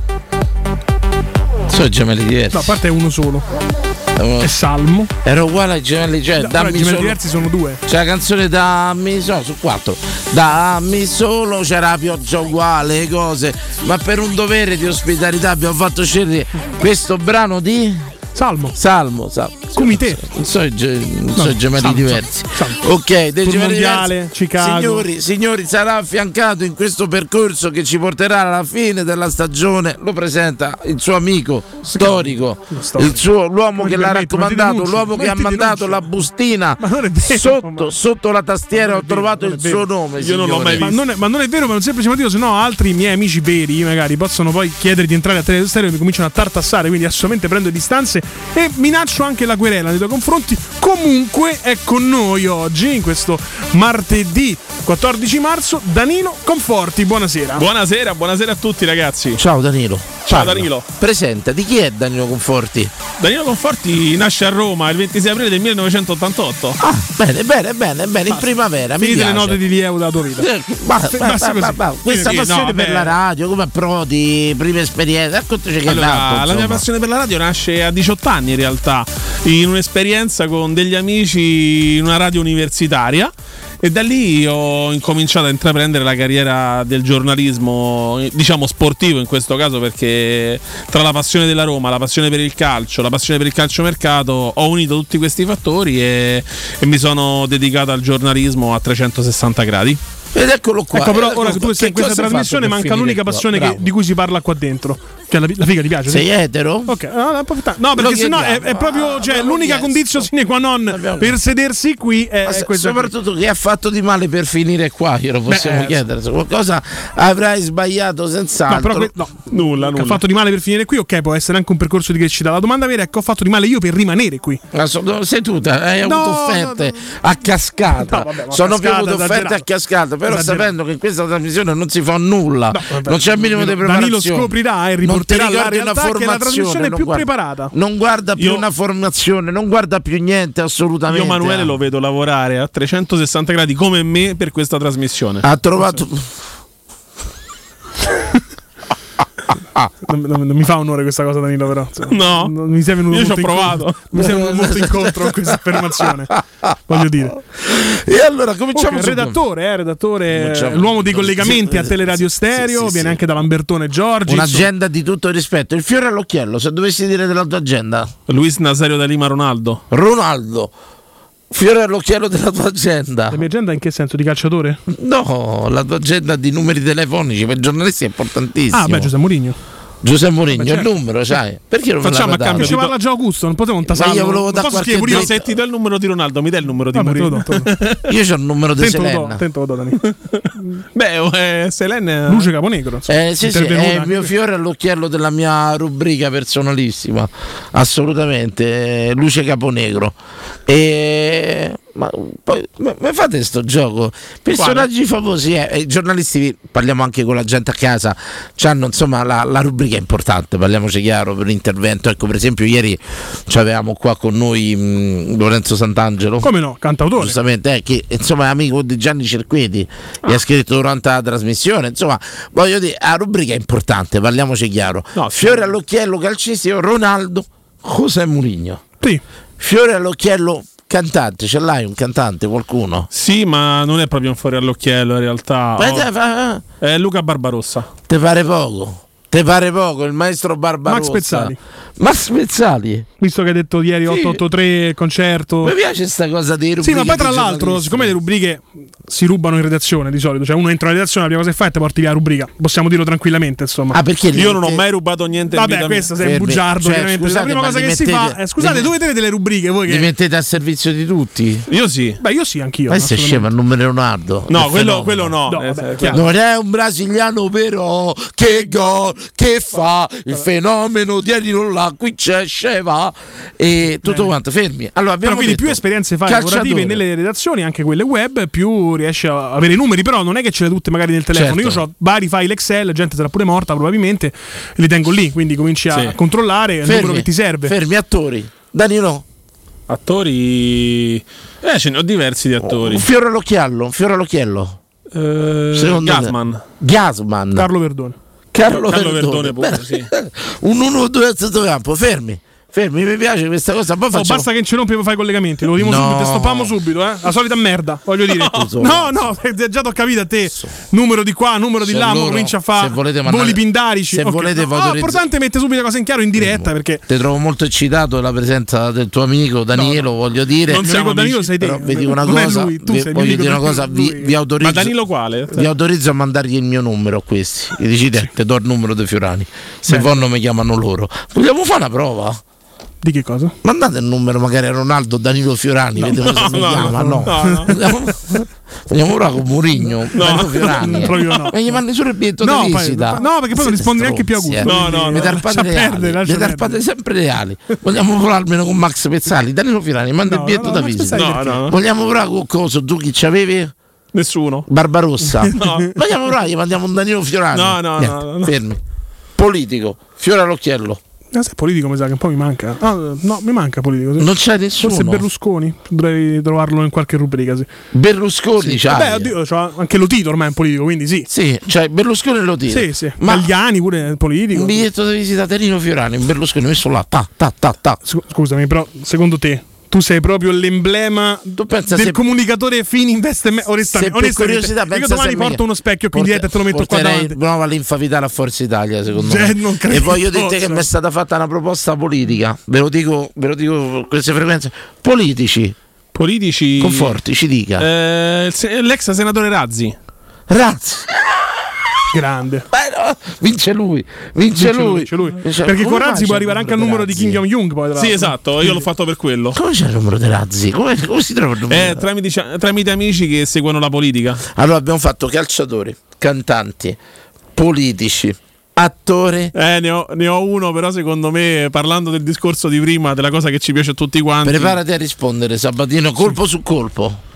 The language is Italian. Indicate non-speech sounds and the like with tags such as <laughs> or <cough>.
Sono i gemelli diversi. No, a parte è uno solo. È Salmo. Eh, Era uguale ai gemelli, Eh, cioè, No, però i dammi gemelli solo... diversi sono due. C'è la canzone Dammi solo, su quattro. Dammi solo, c'era la pioggia uguale, le cose. Ma per un dovere di ospitalità abbiamo fatto scegliere questo brano di Salmo. Salmo, Salmo. Comité. Non so, i ge- non No, so i gemelli Salmo, diversi. Salmo, Salmo. Ok, dei Tour gemelli mondiale, diversi. Chicago. Signori, signori, sarà affiancato in questo percorso che ci porterà alla fine della stagione. Lo presenta il suo amico storico, storico. il suo l'uomo Ma che gli l'ha permetti, ma ti raccomandato, denuncio, l'uomo ma che ha ti mandato denuncio. la bustina Ma non è vero, sotto, ma- sotto la Ma tastiera. Ho non è vero, trovato non è il vero. suo nome. Io non l'ho signori. mai Ma non, è, ma non è vero per un semplice motivo, se no altri miei amici veri magari possono poi chiedere di entrare a Tele Stereo e mi cominciano a tartassare, quindi assolutamente prendo distanze e minaccio anche la querela nei tuoi confronti. Comunque è con noi oggi, in questo martedì 14 marzo, Danilo Conforti, buonasera. Buonasera, buonasera a tutti ragazzi. Ciao Danilo. Ciao, Parla. Danilo. Presenta, di chi è Danilo Conforti? Danilo Conforti nasce a Roma il 26 aprile del 1988. Ah, bene, bene, bene, bene, in primavera. mi Finite le piace. note di Diego dalla tua vita. Eh, ma- basta ma- ma- così. ma- ma- questa Sì, sì, passione no, per beh. la radio, come a Prodi, prime esperienze, raccontaci che Allora, l'altro, la mia insomma. passione per la radio nasce a 18 anni in realtà, in un'esperienza con degli amici in una radio universitaria e da lì ho incominciato a intraprendere la carriera del giornalismo, eh, diciamo sportivo in questo caso perché tra la passione della Roma, la passione per il calcio, la passione per il calciomercato ho unito tutti questi fattori e, e mi sono dedicato al giornalismo a 360 gradi. Ed eccolo qua. Ecco, però ed ora eccolo tu qua. sei in Che questa cosa hai trasmissione, fatto per manca l'unica finire qua? passione che- Bravo. di cui si parla qua dentro. Cioè la, la figa ti piace? Sei etero? Ok, no, no, profetta- no, Lo perché sennò è, chiediamo. è proprio Ah, cioè, abbiamo l'unica chiesto. condizione sine qua non Abbiamo per chiesto. sedersi qui è, Ma è se- questa qui. soprattutto che ha fatto di male per finire qua, glielo possiamo eh, chiedere. Se qualcosa avrai sbagliato senz'altro. No, però que- no, Nulla, che ho fatto di male per finire qui, ok, può essere anche un percorso di crescita. La domanda vera è che ho fatto di male io per rimanere qui. Ma sono- sei tu, te- hai No, avuto no, offerte no. a cascata. No, vabbè, ma cascata, sono più avuto offerte a esagerato. cascata, però Esagerato. sapendo che in questa trasmissione non si fa nulla, No, vabbè, non c'è il minimo di Danilo preparazione. scoprirà e non ti porterà alla ricordi una realtà che è la formazione, trasmissione non più guarda- preparata. Non guarda più Io- una formazione, non guarda più niente assolutamente. Io Manuele lo vedo lavorare a 360 gradi come me per questa trasmissione. ha trovato <laughs> Non, non- non mi fa onore questa cosa, Danilo, però. Cioè, No. non mi sei venuto Io ci ho molto provato. incontro- Mi sei venuto molto incontro con questa affermazione. Voglio dire. E allora Oh, che cominciamo è subito. redattore, eh, redattore, Cominciamo. l'uomo dei collegamenti a Sì, Teleradio sì, Stereo, sì, sì. viene anche da Lambertone Giorgi. Un'agenda di tutto rispetto. Il fiore all'occhiello, se dovessi dire della tua agenda, <laughs> Luis Nazario da Lima Ronaldo. Ronaldo. Fiore all'occhiello della tua agenda. La mia agenda in che senso? Di calciatore? No, la tua agenda di numeri telefonici per giornalisti è importantissima. Ah, beh, Giuseppe Mourinho. Giuseppe Mourinho, Beh, certo. il numero, sai? Perché non Facciamo me a l'aveva cambio Ci dato? parla già Augusto, non potevo un io tasarlo. volevo Non da posso qualche scrivere Io pure dritta. se ti do il numero di Ronaldo, mi dai il numero di Vabbè, te lo Mourinho. do, te lo do. <laughs> Io c'ho il numero di Tento lo do, Selena. tento lo do, <laughs> Dani. Beh, oh, eh, Selene Luce Caponegro. insomma, Eh, sì, sì, intervenuta è il anche mio qui. fiore all'occhiello della mia rubrica personalissima, assolutamente, eh, Luce Caponegro. E... Ma poi ma- ma fate sto gioco? Personaggi famosi, eh, eh, giornalisti, parliamo anche con la gente a casa, c'hanno insomma la, la rubrica è importante, parliamoci chiaro per l'intervento. Ecco, per esempio, ieri avevamo qua con noi mh, Lorenzo Sant'Angelo. Come no, cantautore. Giustamente, eh, che insomma è amico di Gianni Cerqueti Ah. che ha scritto durante la trasmissione. Insomma, voglio dire, la rubrica è importante, parliamoci chiaro. No, sì. Fiore all'occhiello calcistico, Ronaldo, José Mourinho. Sì. Fiore all'occhiello cantante, ce l'hai un cantante, qualcuno? Sì, ma non è proprio un fuori all'occhiello in realtà. Ma Oh, te, fa- eh? È Luca Barbarossa. te pare poco. Te pare poco, il maestro Barbarossa. Max Pezzali. Max Pezzali. Visto che hai detto ieri 883 concerto. Mi piace sta cosa dei rubriche Sì, ma poi tra di l'altro, giornalisti. siccome le rubriche si rubano in redazione di solito, cioè uno entra in redazione, la prima cosa che fa è te porti via la rubrica. Possiamo dirlo tranquillamente, insomma. Ah, perché Io non ho te- mai rubato niente in Vabbè, vita questo mia. sei un Fermi. bugiardo. Cioè, veramente. scusate, la prima ma cosa li che si mettete- fa è eh, scusate, li- dove vedete le rubriche voi Vi che mettete a servizio di tutti? Io sì. Beh, io sì, anch'io. Ma se scema il numero Leonardo? No, Che quello, fenomeno. quello no. No, Eh, vabbè, quello- chiaro. Non è un brasiliano però che gol che fa il fenomeno di Arino là qui c'è Sceva e tutto quanto fermi. Però Allora abbiamo quindi detto, più esperienze fai calciatore. lavorative nelle redazioni, anche quelle web, più riesci a avere i numeri, però non è che ce le hai tutte magari nel telefono. Certo. Io ho vari file Excel, gente sarà pure morta probabilmente, li tengo lì, quindi cominci a Sì. controllare il Fermi, numero che ti serve. Fermi attori. Danilo, Attori. Eh, ce ne ho diversi di attori. Oh, un fiore all'occhiello, un fiore all'occhiello. Eh, Secondo te- Gasman. Gasman, Carlo Verdone. Carlo, Carlo Verdone pure, Beh, <laughs> Un 1-2 a tutto campo, fermi. Fermi, mi piace questa cosa. Poi Oh, facciamo- basta che non ci rompiamo fai i collegamenti, lo dimo No. subito, te stoppiamo subito, eh. La solita merda, voglio <laughs> dire. No, Sono- no, <laughs> eh, già ti ho capito a te. Numero di qua, numero di Se là, mo loro- comincia a se fare volete voli mandare- pindarici. se Ok. volete No, valorizzare- l'importante è mettere subito la cosa in chiaro in diretta perché Ti trovo molto eccitato della presenza del tuo amico Danilo, voglio dire. Non il mio siamo amico Danilo amici, sei te. Però vi dico una Non è cosa, lui, tu vi- sei voglio l'unico dire una Danilo, cosa, vi, lui. vi autorizzo, Ma Danilo quale? vi autorizzo a mandargli il mio numero a questi. Gli dici te, te do il numero dei Fiorani. Se vanno mi chiamano loro. Vogliamo fare una prova? Di che cosa? Mandate il numero magari a Ronaldo Danilo Fiorani, vediamo <laughs> se mi no, chiama. no, No, no, Vogliamo- vogliamo ora con Murigno, Danilo Fiorani. <laughs> proprio no. Ma gli mandi solo il biglietto No, di poi- visita. no, perché poi non Siete rispondi neanche più a stronzi, Augusto, eh. No, no, no. Mi tarpate Lascia perdere, reali. lascia Mi tarpate sempre reali. Vogliamo provare almeno con Max Pezzali. Danilo Fiorani, manda No, il biglietto no, da Max visita. Pezzali No, no, Vogliamo provare con coso? Tu chi c'avevi? nessuno. <laughs> Barbarossa. No. Vogliamo provare, gli <laughs> mandiamo un Danilo Fiorani. No, no, Niente, no, no, no. Fermi. Politico, fiore all'occhiello. Ah, sei politico mi sa che un po' mi manca. Ah, no, mi manca politico. sì. Non c'è Forse nessuno. Berlusconi, dovrei trovarlo in qualche rubrica, sì. Eh, Berlusconi c'hai. Beh, oddio, c'ho anche lo Tito ormai è un politico, quindi sì. Sì, cioè Berlusconi lo dico. Sì, sì. Ma Galliani pure è politico. un biglietto da visita Danilo Fiorani, Berlusconi messo là. Ta, ta, ta, ta. Scu- Scusami, però, secondo te, tu sei proprio l'emblema Tu pensa del se- comunicatore fini investe me- Se onestamente, per onestamente curiosità io pensa domani se mi- porto uno specchio qui in porte- diretta e te lo metto qua porterei davanti. Prova l'infavità alla Forza Italia, secondo Cioè, me. non credo e voglio dirti possa. che mi è stata fatta una proposta politica. Ve lo dico, ve lo dico con queste frequenze. Politici, Politici. conforti, ci dica. Eh, il se- l'ex senatore Razzi. Razzi. Grande. Beh, no, vince lui, vince, Vince lui, lui. vince lui. Vince- Perché Come con Razzi può mai c'è arrivare anche al numero di Razzi? Kim Jong-un. Poi, tra Sì, l'altro. esatto, io l'ho fatto per quello. Come c'è il numero di Razzi? Come, come si trova il numero? di Eh, Razzi? tramite, tramite amici che seguono la politica. Allora abbiamo fatto calciatori, cantanti, politici, attori. Eh, ne ho, ne ho uno, però secondo me, parlando del discorso di prima, della cosa che ci piace a tutti quanti. Preparati a rispondere, Sabatino, colpo su colpo.